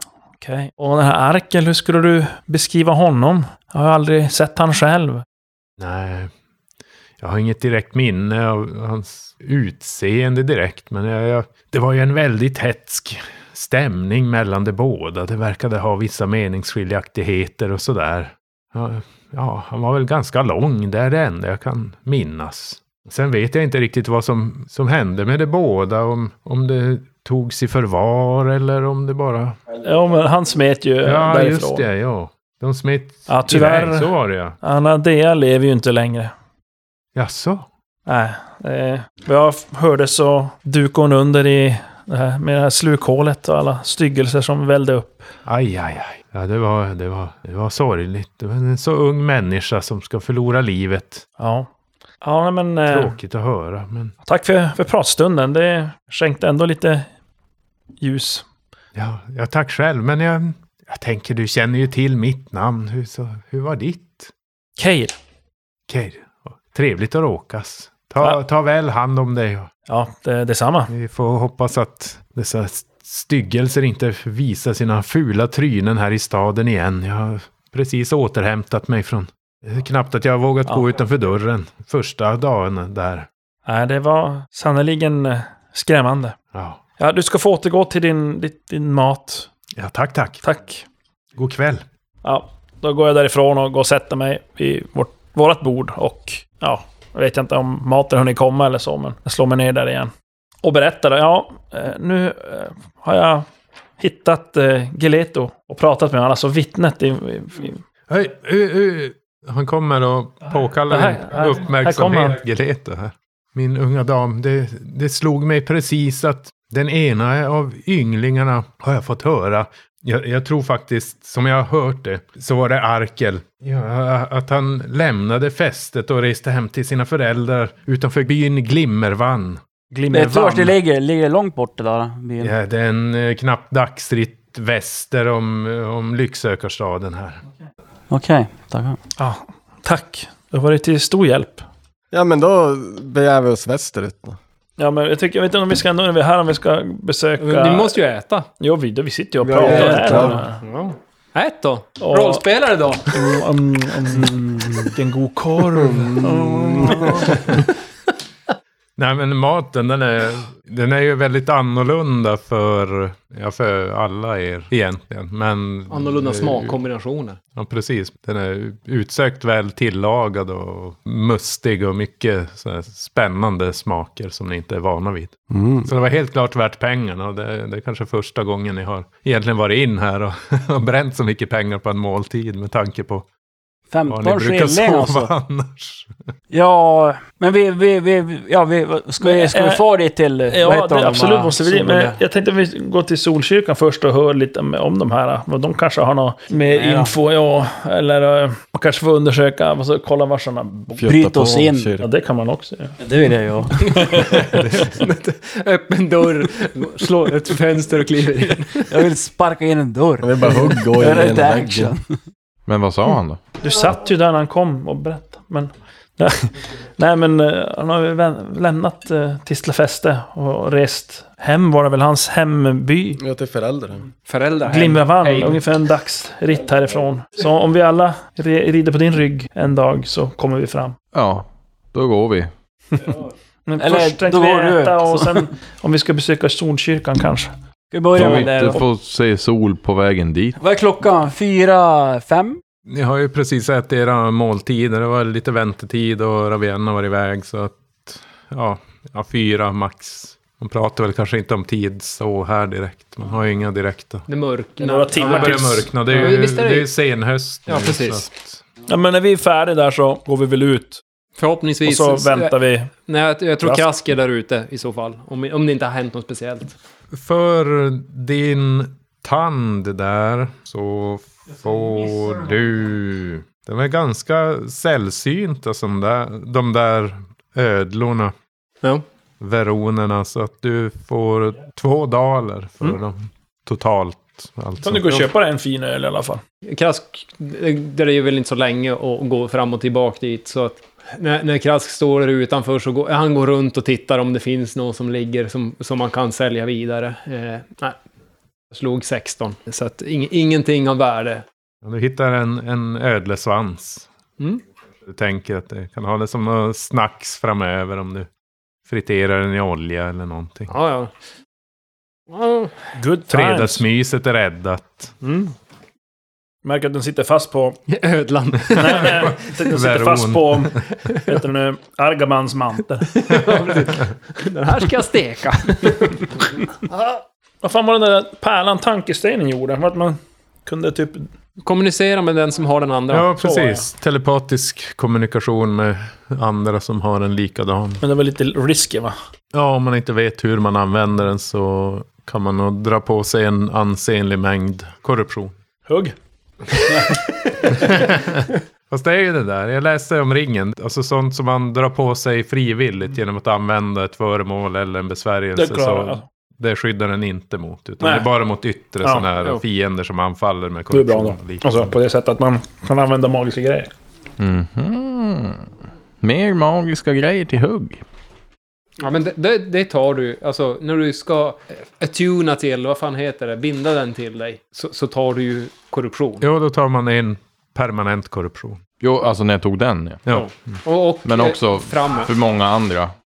Okej. Och den här Arkel, hur skulle du beskriva honom? Jag har aldrig sett han själv. Nej, jag har inget direkt minne av hans utseende direkt, men jag, jag, det var ju en väldigt hetsk stämning mellan de båda. Det verkade ha vissa meningsskiljaktigheter och sådär. Ja, ja, han var väl ganska lång, det är det enda jag kan minnas. Sen vet jag inte riktigt vad som, som hände med de båda, om, om det togs i förvar eller om det bara... Ja, men han smet ju eh, Ja, därifrån. just det, ja. De smet Ja, tyvärr. iväg, så var det ja. Anadea lever ju inte längre. Jaså? Nej. Eh, vad jag f- hörde så dukade hon under i det här, med det här slukhålet och alla styggelser som vällde upp. Aj, aj, aj. Ja, det var, det var, det var sorgligt. Det var en så ung människa som ska förlora livet. Ja. Ja, nej, men... Eh, Tråkigt att höra, men tack för, för pratstunden. Det skänkte ändå lite ljus. ja, jag tack själv. Men jag, jag tänker, du känner ju till mitt namn. Hur, så, hur var ditt? Keir. Okej, trevligt att råkas. Ta, ta väl hand om dig. Ja, det, detsamma. Vi får hoppas att dessa styggelser inte visar sina fula trynen här i staden igen. Jag har precis återhämtat mig från... det är Knappt att jag har vågat Ja. gå utanför dörren första dagen där. Nej, det var sannerligen eh, skrämmande. Ja. Ja, du ska få återgå till din, ditt- din mat. Ja, tack, tack. Tack. God kväll. Ja, då går jag därifrån och går och sätter mig vid vårt, vårat bord och ja, jag vet inte om maten hunnit komma eller så, men jag slår mig ner där igen. Och berättar, ja, eh, nu eh, har jag hittat eh, Geleto och pratat med honom, alltså vittnet i... i, i Hej, hej, hej. Han kommer och påkallar Här, din här, här kommer han. uppmärksamhet, Greta. Här. Min unga dam, det, det slog mig precis att den ena av ynglingarna har jag fått höra. Jag, jag tror faktiskt, som jag har hört det, så var det Arkel. Ja, att han lämnade fästet och reste hem till sina föräldrar utanför byn Glimmervann. Vet du vart det ligger? Ligger det långt bort det där? Byn? Ja, det är en eh, knapp dagsritt väster om, om Lycksökarstaden här. Okej, tackar. Ja, tack. Det har varit till stor hjälp. Ja, men då begär vi oss västerut då. Ja, men jag tycker, jag vet inte om vi ska ändå, när vi är här, om vi ska besöka... Ni måste ju äta. Jo, vi, vi sitter ju och Vi pratar. har ju här. ätit, ja. Ät då! Och- Rollspelare då! Mm, mm, mm, vilken god korv. Mm. Nej men maten den är, den är ju väldigt annorlunda för, ja, för alla er egentligen. Men, Annorlunda eh, smakkombinationer. Ja precis, den är utsökt väl tillagad och mustig och mycket så här spännande smaker som ni inte är vana vid. Mm. Så det var helt klart värt pengarna och det, det är kanske första gången ni har egentligen varit in här och, och bränt så mycket pengar på en måltid med tanke på var ni 15 brukar skilling sova alltså. annars. Ja, men vi, vi, vi, ja, vi, ska, vi, ska vi Men, få det till, eh, vad Ja, heter det, de absolut här måste vi. Men solen? jag tänkte vi går till Solkyrkan först och hör lite om- om de här. Vad de kanske har något med Ja. info, ja. Eller eh, man kanske får undersöka, alltså, kolla var sådana bor. Fjutta Bryt på oss in. kyrkan. Ja, det kan man också göra. Det vill jag ju. Öppen dörr, slår ett fönster och kliver in. Jag vill sparka in en dörr. Det är bara hugg och Göra lite igenom action. Men vad sa han då? Du satt ju där när han kom och berättade. Men, nej, nej, men eh, han har ju vä- lämnat eh, Tislafäste och rest hem, var det väl hans hemby? Jag till föräldrar. Föräldrar. Glimravall, ungefär en dagsritt härifrån. Så om vi alla re- rider på din rygg en dag så kommer vi fram. Ja, då går vi. Men Eller, först tänkte då vi går du äta ut, och så. sen om vi ska besöka Solkyrkan kanske. Ska vi börja Om vi med det då? inte får se sol på vägen dit. Vad är klockan? Fyra, fem? Ni har ju precis ätit era måltider. Det var lite väntetid och Ravienna var iväg. Så att, ja, ja fyra max. Man pratar väl kanske inte om tid så här direkt. Man har ju inga direkta. Det mörknar. Några timmar Det börjar tills- mörkna. Det är ju, Visst det är det är ju senhöst. Ja, nu, precis. så att- Ja, men när vi är färdiga där så går vi väl ut. Och Förhoppningsvis. Eh, så väntar vi. Nej, jag, jag tror Krask. Krask är där ute i så fall. Om, om det inte har hänt något speciellt. För din tand där så får du... De är ganska sällsynta som där, de där ödlorna. Ja. veronerna. Så att du får två daler för Mm. dem totalt. Alltså. Kan du gå och köpa dig en fin öl i alla fall? Krask, eh, det är ju väl inte så länge att gå fram och tillbaka dit. Så att när, när Krask står där utanför så går han går runt och tittar om det finns någon som ligger som, som man kan sälja vidare. Eh, nej. Jag slog 16, så att ing, ingenting av värde. Du hittar en, en ödlesvans. Mm. Du tänker att du kan ha det som någon snacks framöver om du friterar den i olja eller någonting. Ja, ja. Ja. Good times. Fredagsmyset är räddat. Mm. Märker att den sitter fast på... Ödlan. Nej, nej. Den sitter Veron. fast på... Vet du nu? Argamans mantel. Den här ska jag steka. Vad fan var den där pärlan tankestenen gjorde? Var att man kunde typ... Kommunicera med den som har den andra. Ja, precis. Telepatisk kommunikation med andra som har en likadan. Men det var lite risky va? Ja, om man inte vet hur man använder den så kan man nog dra på sig en ansenlig mängd korruption. Hugg. Fast det är ju det där, jag läste om ringen. Alltså sånt som man drar på sig frivilligt genom att använda ett föremål eller en besvärjelse. Det klarar jag. så det skyddar den inte mot. Utan Nej. det är bara mot yttre Ja, sådana här jo. fiender som anfaller med Det är bra korruption. då. och liknande. Alltså på det sättet att man kan använda magiska grejer. Mhm. Mer magiska grejer till hugg. Ja, men det, det, det tar du. Alltså, när du ska attuna till, vad fan heter det, binda den till dig, så, så tar du ju korruption. Jo, då tar man in permanent korruption. Jo, alltså när jag tog den. Ja. Ja. Och, och, Men eh, också framåt. för många andra.